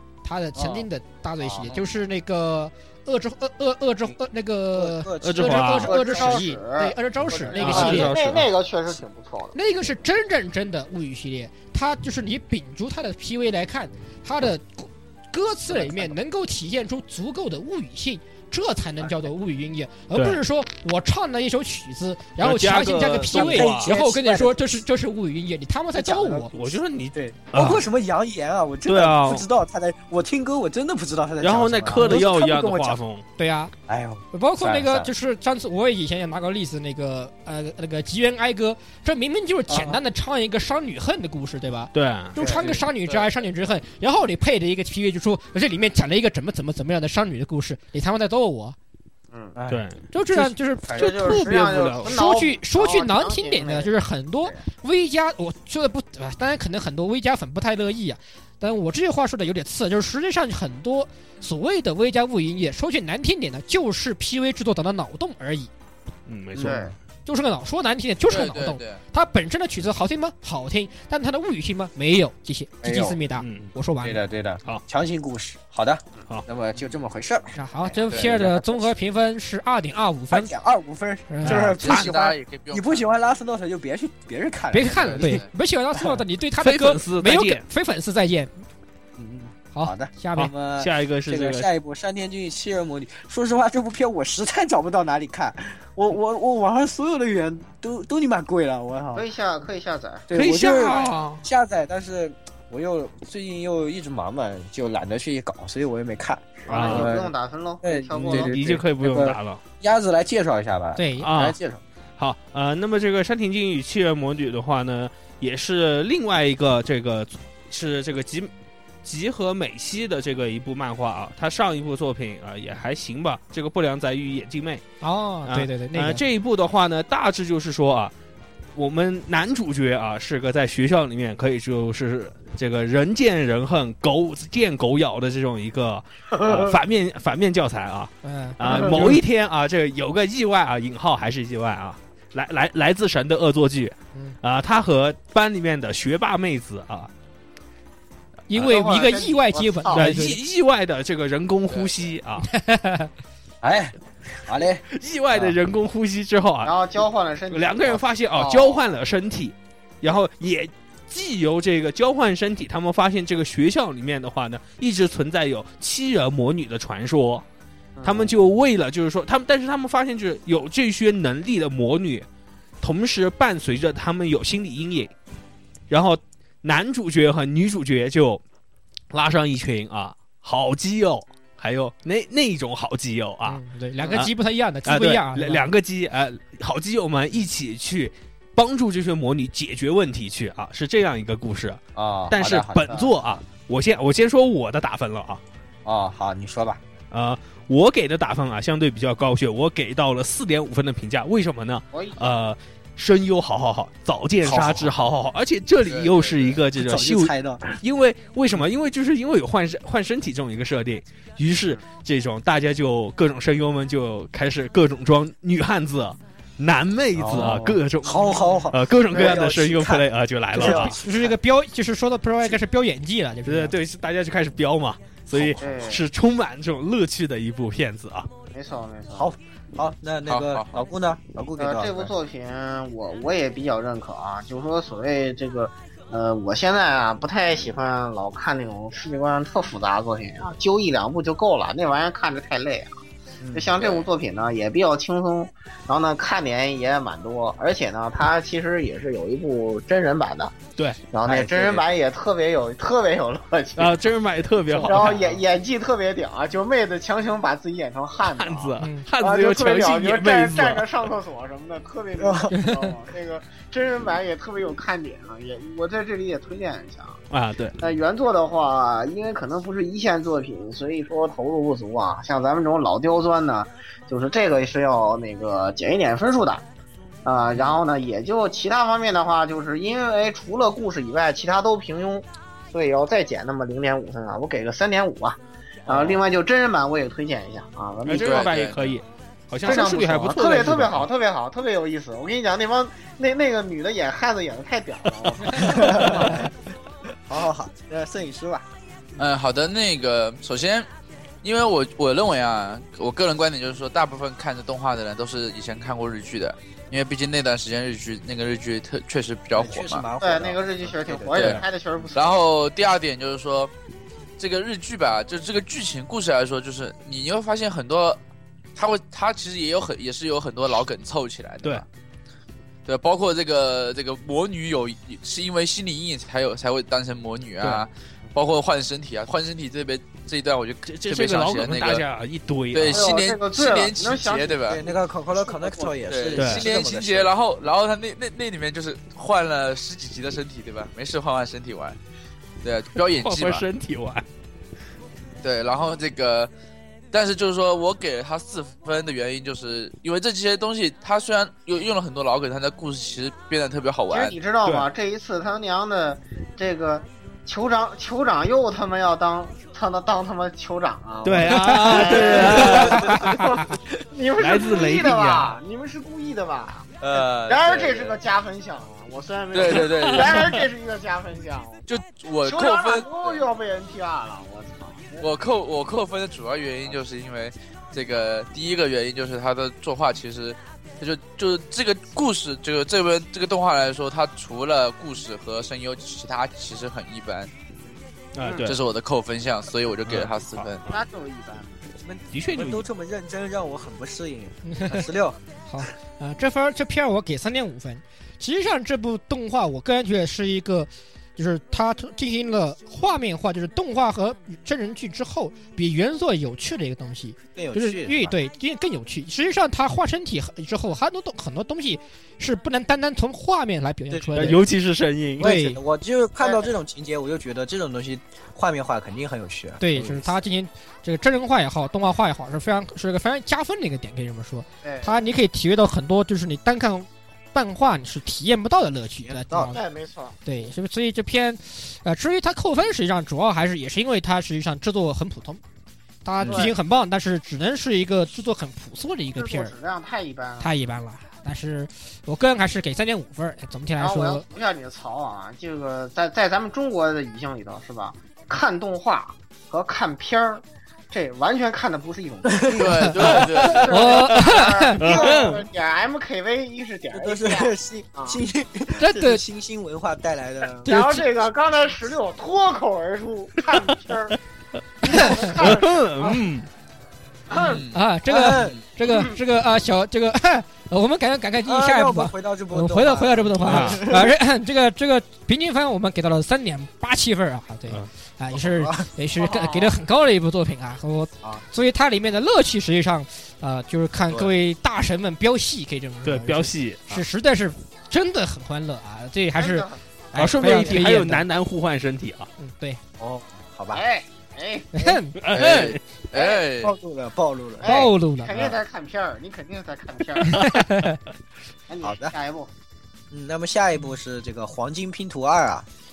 它的曾经的大罪系列，哦就是那个恶之恶恶恶之恶那个恶恶之呃恶之华恶之恶之恶之使役，招使对恶之招使那个啊系列恶之招使，那那个确实挺不错那个是真正真的物语系列，它就是你秉烛它的 PV 来看，它的歌歌词里面能够体现出足够的物语性，这才能叫做物语音乐，而对不是说我唱了一首曲子，然后要加强行加个啊个 PV，动画然后我跟你说这是这是物语音乐，你他妈在教我。我就说你啊对，啊包括什么扬言啊，我真对的啊不知道他在，我听歌我真的不知道他在讲什么。然后那嗑都的是药他一们样的跟我画讲，风，对啊呀、哎呦，包括那算个了就是上次我也以前也拿过例子，那个呃那个《吉原哀歌》，这明明就是简单的唱一个商女恨的故事，对吧？对，哎就唱个商女之爱、商女之恨，然后你配着一个 PV 就说呃这里面讲了一个怎么怎么怎么样的商女的故事，你他妈在逗我，哎，对，就这样就是反就正就是特实际别上无就是聊纯脑说补句说句难听点的，然后强行那个就是很多 V 加，我说的不，啊当然可能很多 V 加粉不太乐意啊，但我这句话说的有点刺，就是实际上很多所谓的 V 加物营业，说句难听点的，就是 PV 制作党的脑洞而已，嗯，没错，对，就是个脑，说难听点就是个对脑对洞。对，它本身的曲子好听吗？好听，但它的物语性吗？没有。谢谢，吉没吉有思密达，嗯，我说完对了。的对的，好，强行故事，好的，好，那么就这么回事儿，那啊哎好，这对片儿的综合评分是二点二五三分，点二五分，哎嗯就是其不实喜大家欢，也可以不用，你不喜欢拉斯诺特就别去，别去看了，别看了，嗯对对，没喜欢到最后的，你对他的非歌粉丝没有再见哦感，非粉丝再见。嗯，嗯好好的，下那面么。下一个呃这是这个个下一部《山田君与七人魔女》，说实话，这部片我实在找不到哪里看，我我我网上所有的源都都你妈贵了，我操可！以下哎可以下啊载。对，我就是哦下载，但是我又最近又一直忙嘛，就懒得去搞，所以我也没看。呃啊，那啊就，不用打分喽，对跳过嗯对喽对。你就可以不用这个打了鸭子来介绍一下吧，对，啊来。介绍。好，呃，那么这个山田静与七人魔女的话呢，也是另外一个这个是这个集集合美希的这个一部漫画啊，她上一部作品啊、也还行吧，这个不良仔与眼镜妹。哦，啊对对对，那呃，个这一部的话呢，大致就是说啊，我们男主角啊是个在学校里面可以就是这个人见人恨、狗见狗咬的这种一个、 呃反面反面教材啊嗯， 啊、某一天啊，这有个意外啊，引号还是意外啊。来来来自神的恶作剧嗯，啊、他和班里面的学霸妹子啊，因为一个意外等会接儿吻，我操呃哦哎对对对意意外的这个人工呼吸啊，哎，好嘞，意外的人工呼吸之后啊然，后交换了身体，两个人发现哦哦，交换了身体，然后也既由这个交换身体，他们发现这个学校里面的话呢，一直存在有七人魔女的传说。嗯他们就为了就是说他们，但是他们发现就是有这些能力的魔女，同时伴随着他们有心理阴影，然后男主角和女主角就拉上一群啊好基友，还有那那一种好基友啊，嗯对，两个鸡不太一样的，鸡啊，不对，一样啊，两是吧两个鸡，呃，好基友们一起去帮助这些魔女解决问题去啊，是这样一个故事。啊，但是好的本作啊，我先我先说我的打分了啊，哦，好，你说吧。呃，我给的打分啊相对比较高些，我给到了四点五分的评价，为什么呢？我一呃。声优好好好，早见沙织好好好，而且这里又是一个这早种秀就猜到，因为为什么？因为就是因为有换身换身体这种一个设定，于是这种大家就各种声优们就开始各种装女汉子、男妹子啊，哦各种好好好，呃各种各样的声优我要 play 去啊就来就是了啊，就是这个标，就是说的不知道应该是标演技了，就对是对，是大家就开始飙嘛，所以对，是充满这种乐趣的一部片子啊。没错没错。好好，那那好个好老顾呢？老顾给多呃，这少部分？作品我我也比较认可啊，就是说所谓这个，呃，我现在啊不太喜欢老看那种世界观特复杂的作品啊，揪一两部就够了，那玩意儿看着太累啊。嗯就像这部作品呢，也比较轻松，然后呢，看点也蛮多，而且呢，它其实也是有一部真人版的，对，然后那哎真人版也特别有特别有乐趣，啊，真人版也特别好看，然后演演技特别屌啊，就妹子强行把自己演成汉汉子子啊。嗯，汉啊，子就又特别强行屌，比如演妹站子，站着上厕所什么的， 特别牛逼，你知道吗？那个真人版也特别有看点啊，也我在这里也推荐一下啊。啊，对，那原作的话，因为可能不是一线作品，所以说投入不足啊。像咱们这种老刁钻呢，就是这个是要那个减一点分数的，啊、然后呢，也就其他方面的话，就是因为除了故事以外，其他都平庸，所以要再减那么零点五分啊，我给个三点五吧。啊、另外就真人版我也推荐一下啊，咱啊们真对人版也对可以，好像非收常视率还不不错，错特别在日特别本好，特别好，特别有意思。我跟你讲，那帮那那个女的演汉子演的太屌了，我 操好好好，呃，摄影师吧，嗯，好的，那个首先，因为我我认为啊，我个人观点就是说，大部分看着动画的人都是以前看过日剧的，因为毕竟那段时间日剧那个日剧特确实比较火确实嘛。蛮火对的。那个日剧确实挺火，而对对且拍的确实不错。然后第二点就是说，这个日剧吧，就这个剧情故事来说，就是你你会发现很多，它会它其实也有很也是有很多老梗凑起来的，对吧，对，包括这个这个魔女有是因为心理阴影才有才会当成魔女啊，包括换身体啊，换身体这边这一段我就这这特别这个想老起来梗那大个家啊一堆啊，对哎呦新这个年醉新了年能情想节起对吧对，？那个 Coco Connector 也是对，是新这年么情个节，然后然后他那那那里面就是换了十几集的身体对吧？没事换换身体玩，对，飙 演换技换嘛。身体玩，对，然后这个，但是就是说我给了他四分的原因，就是因为这些东西，它虽然用用了很多老梗，但它故事其实变得特别好其实玩。你知道吗？这一次他娘的这个酋长，酋长又他妈要当他妈当他妈酋长啊！对啊，对啊， 你们来是自故意雷的电吧啊？你们是故意的吧？呃，然而这对是个加分项啊！我虽然没有，对对对 对然而这是一个加分项。啊就我酋扣长分打，工又要被 NTR 了，我操！我扣我扣分的主要原因就是因为这个第一个原因就是他的作画其实。他就就是这个故事，这个这本这个动画来说，它除了故事和声优，其他其实很一般，啊，对这，是我的扣分项，所以我就嗯给了他四分。那就是一般。的确你就们都这么认真，让我很不适 应。十六，啊，这分儿这片儿我给三点五分。实际上，这部动画我个人觉得是一个，就是它进行了画面化，就是动画和真人剧之后，比原作有趣的一个东西，更有就是趣越是吧。对更更有趣。实际上，它化身体之后，很多东很多东西是不能单单从画面来表现出来的。尤其是声 音，我也觉对得，我就看到这种情节，我就觉得这种东西画面化肯定很有趣。啊嗯对，就是它进行这个真人化也好，动画化也好，是非常是一个非常加分的一个点，可以这么说。对，它你可以体会到很多，就是你单看漫画你是体验不到的乐趣，在动画哦对，没错。对，所以所以这篇，呃，至于它扣分，实际上主要还是也是因为它实际上制作很普通，它嗯剧情很棒，但是只能是一个制作很朴素的一个制片作儿质，量太一般了。太一般了。但是我个人还是给三点五分儿，总体来然后我要说，吐一下你的槽啊，这个在在咱们中国的语境里头是吧？看动画和看片儿，这完全看的不是一种 东嗯西。对对对，我 一个是点 MKV，一是点这 A 都是新啊新 这这是个新兴文化带来的。然后这个刚才十六脱口而出看 片儿，看嗯，嗯啊，这个哎这个这个啊，小这个， 呃我们赶快赶快进行啊下一让步我们吧。回到这部我动画，们回到回到这部动画啊，啊这这个这个平均分我们给到了三点八七分啊，对嗯，啊也是啊也是给给的很高的一部作品啊，我啊所以它里面的乐趣实际上，呃，就是看对各位大神们飙戏，可以这么说，对，是飙戏啊哎是实在是真的很欢乐啊，这还是啊，顺便一提，还有，哎非常推荐的男男互换身体啊，嗯对，哦，好吧，哎哎， 哎哎，暴露了，暴露了。哎 暴露了肯定在看片儿，你肯定在看片儿。 赶紧好的下一步，嗯，那么下一步是这个《黄金拼图二》啊，